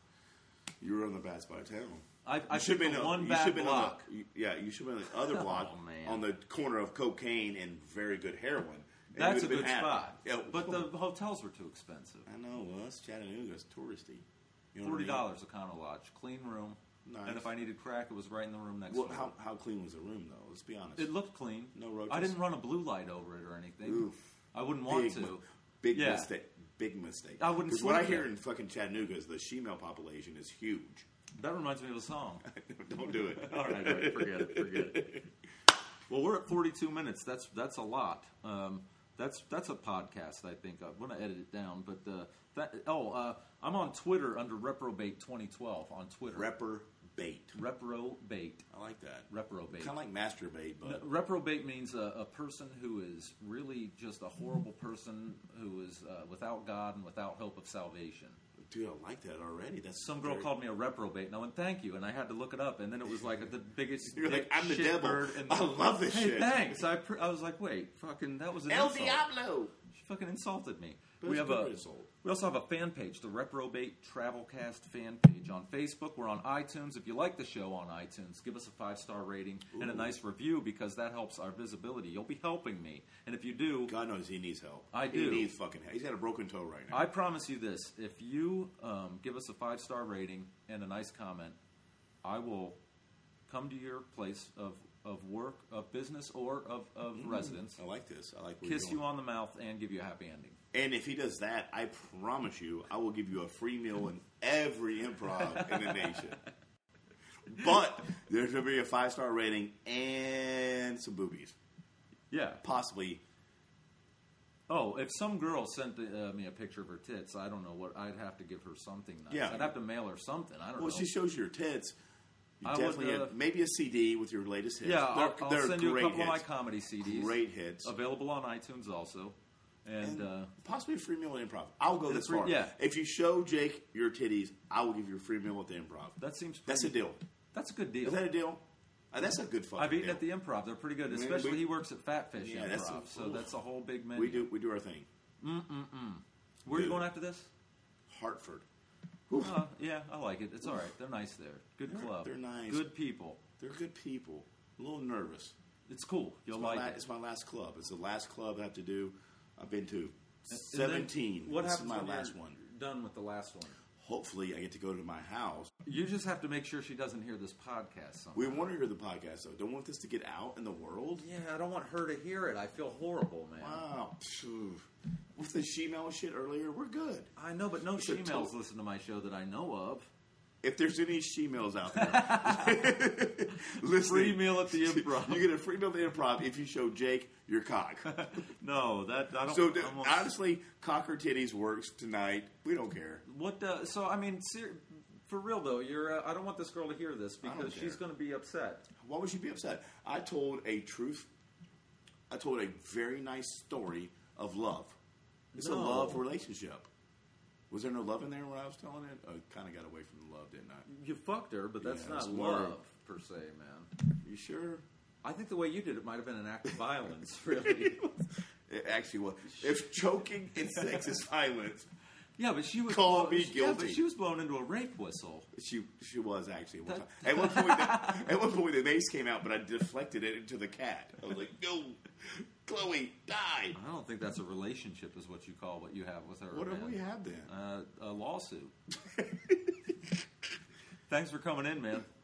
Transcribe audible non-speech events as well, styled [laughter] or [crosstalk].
you were on the bad spot of town. I, I You should took have the been one you bad should been block. On the, you- yeah, you should have been on the [laughs] other block Oh, man. on the corner of cocaine and very good heroin. And That's a you would've been good happy. spot. Yeah, but the hotels were too expensive. I know. Well, that's Chattanooga. It's touristy. You know what Forty I mean? dollars Econo Lodge, clean room. Nice. And if I needed crack, it was right in the room next. Well, door. how, how clean was the room though? Let's be honest. It looked clean. No roaches. I didn't run a blue light over it or anything. Oof. I wouldn't want big, to. mi- Big Yeah. mistake. Big mistake. I wouldn't 'Cause What I sleep hear there. in fucking Chattanooga is the female population is huge. That reminds me of a song. [laughs] Don't do it. All right, all right, forget it, forget it. Well, we're at 42 minutes. That's that's a lot. Um, that's that's a podcast. I think I'm going to edit it down. But uh, that oh, uh, I'm on Twitter under reprobate 2012 on Twitter. Reprobate. reprobate, I like that. reprobate. Uh, Kind of like masturbate, but Reprobate means a, a person who is really just a horrible person who is uh, without God and without hope of salvation. dude, I like that already. That's Some girl very- called me a reprobate, and I went, "Thank you," and I had to look it up, and then it was like the biggest. [laughs] [laughs] You're like, dick "I'm the shit devil. bird [laughs] in I love this hey, shit." thanks. I, pr- I was like, wait, fucking, that was an El insult. Diablo. She fucking insulted me. But we it's have a good a insult. we also have a fan page, the Reprobate Travelcast fan page on Facebook. We're on iTunes. If you like the show on iTunes, give us a five star rating and a nice review because that helps our visibility. You'll be helping me, and if you do, God knows he needs help. I He do. needs fucking help. He's got a broken toe right now. I promise you this: if you um, give us a five star rating and a nice comment, I will come to your place of, of work, of business, or of, of residence, I like this. I like where kiss you you're Mm-hmm. going. on the mouth, and give you a happy ending. And if he does that, I promise you, I will give you a free meal in every improv in the nation. But there's going to be a five star rating and some boobies, Yeah. possibly. Oh, if some girl sent uh, me a picture of her tits, I don't know what I'd have to give her something. Nice. Yeah. I'd have to mail her something. I don't Well, know. she shows you your tits. You I would, definitely uh, have maybe a CD with your latest hits. yeah, I'll, They're- I'll they're send you a great couple of my hits. comedy CDs. Great hits. Available on iTunes also, and. uh, possibly a free meal at improv. I'll go And a this free- far. yeah. If you show Jake your titties, I will give you a free meal at the improv. that seems pretty, That's a deal. That's a good deal. Is that a deal? Uh, that's a good fucking. I've eaten deal. at the improv. They're pretty good, Man, especially we- he works at Fat Fish Yeah, Improv, that's- so oof. that's a whole big menu. We do we do our thing. Where are you dude. going after this? Hartford. Uh, yeah, I like it. It's all right. They're nice there. Good They're- club. they're nice. Good people. They're good people. A little nervous. It's cool. You'll It's my, like la- it. it's my last club. It's the last club I have to do. I've been to And then seventeen. What this is happens my when last you're one. Done with the last one. Hopefully, I get to go to my house. You just have to make sure she doesn't hear this podcast. Somehow. We want to hear the podcast though. Don't want this to get out in the world. yeah, I don't want her to hear it. I feel horrible, man. Wow. Phew. With the shemale shit earlier, we're good. I know, but no a females total- listen to my show that I know of. If there's any shemales out there, listen. [laughs] Free meal at the [laughs] improv. You get a free meal at the improv if you show Jake [laughs] your cock. No, that I don't. So I won't- honestly, cocker titties works tonight. We don't care. What? The, so I mean, ser- for real though, you're. Uh, I don't want this girl to hear this don't because she's care. going to be upset. Why would you be upset? I told a truth. I told a very nice story of love. It's a No. love relationship. Was there no love in there when I was telling it? I kind of got away from the love, didn't I? You fucked her, but that's Yeah, not it's more- love per se, man. You sure? I think the way you did it might have been an act of violence, [laughs] really. [laughs] It actually was. If choking and sex is violence, yeah, but she was Call blown- me Yeah, but guilty. she was blown into a rape whistle. she she was actually. At one, That- time. At one point, the, at one point the mace came out, but I deflected it into the cat. I was like, "No, Chloe, die!" I don't think that's a relationship, is what you call what you have with her. What do man. we have then? Uh, a [laughs] lawsuit. Thanks for coming in, man.